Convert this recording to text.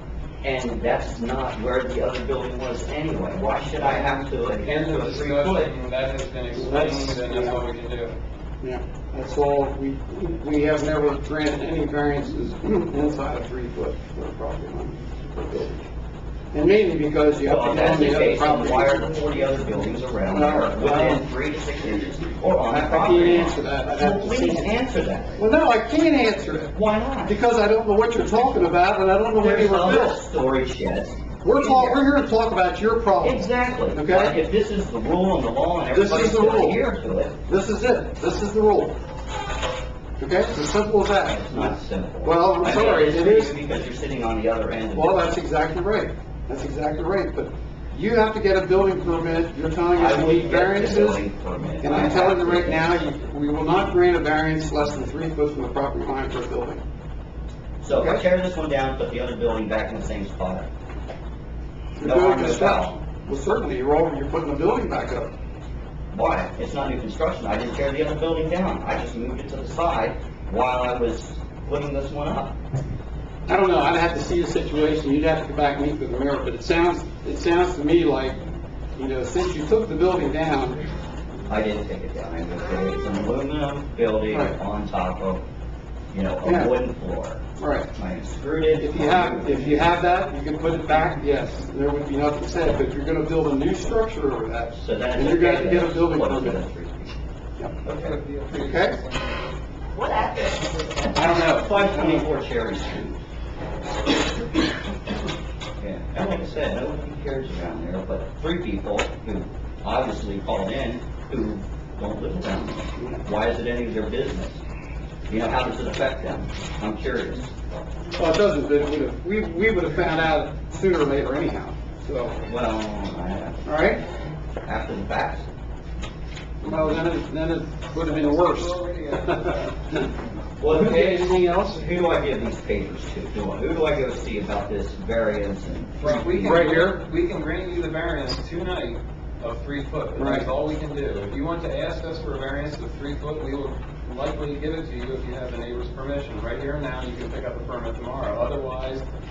and that's not where the other building was anyway. Why should I have to adhere End to of a three foot? discussion, that has been Let's- explained, and that's all we can do. Yeah, that's all, we, we have never granted any variances inside a three-foot property line. And mainly because you have Well, to if that's go on the the other case, then property. why are the forty other buildings around there within three to six inches or on I that can't property? answer that. I'd have Well, to Please see. answer that. Well, no, I can't answer it, Why not? because I don't know what you're talking about, and I don't know where they There's were other built. storage sheds. We're talk, we're here to talk about your problem. Exactly. Okay. But if this is the rule and the law and This everybody's is the gonna rule. adhere to it, This is it, this is the rule. Okay, it's as simple as it's that. not simple. Well, I'm I mean, sorry, it's it is- Because you're sitting on the other end. of it. Well, that's exactly right, that's exactly right, but you have to get a building permit, you're telling us I you would need get variances. the building permit. And I'm telling you right now, you- we will not grant a variance less than three foot from the property line for a building. So if I tear this one down, put the other building back in the same spot. You're No harm, doing no foul. construction. Well, certainly, you're over, you're putting the building back up. Why? It's not new construction. I didn't tear the other building down. I just moved it to the side while I was putting this one up. I don't know, I'd have to see the situation, you'd have to go back and meet with the mayor, but it sounds, it sounds to me like, you know, since you took the building down, I didn't take it down. I just did it. It's an aluminum building Right. on top of, you know, Yeah. a wooden floor. all right. I screwed it. If you have, if you have that, you can put it back, yes, there would be nothing said, but if you're gonna build a new structure over that, So then then it's you're gonna have okay to get a that building it's closer permit. than three feet. Yep. Okay. Okay? What address? I don't know. Five twenty-four Cherry Street. Yeah, and like I said, nobody cares around there, but three people who obviously called in who don't live around there. Why is it any of their business? You know, how does it affect them? I'm curious. Well, it doesn't, but it would've, we, we would've found out sooner or later anyhow, so, Well, I- all right? after the fact, Well, then it, then it would've been worse. Well, who Okay, gave- anything else? who do I give these papers to? Do I- Who do I go see about this variance and? We can- Right here? We can grant you the variance tonight of three foot, but Right. that's all we can do. If you want to ask us for a variance of three foot, we will likely give it to you if you have the neighbor's permission. Right here and now, you can pick up the permit tomorrow. Otherwise,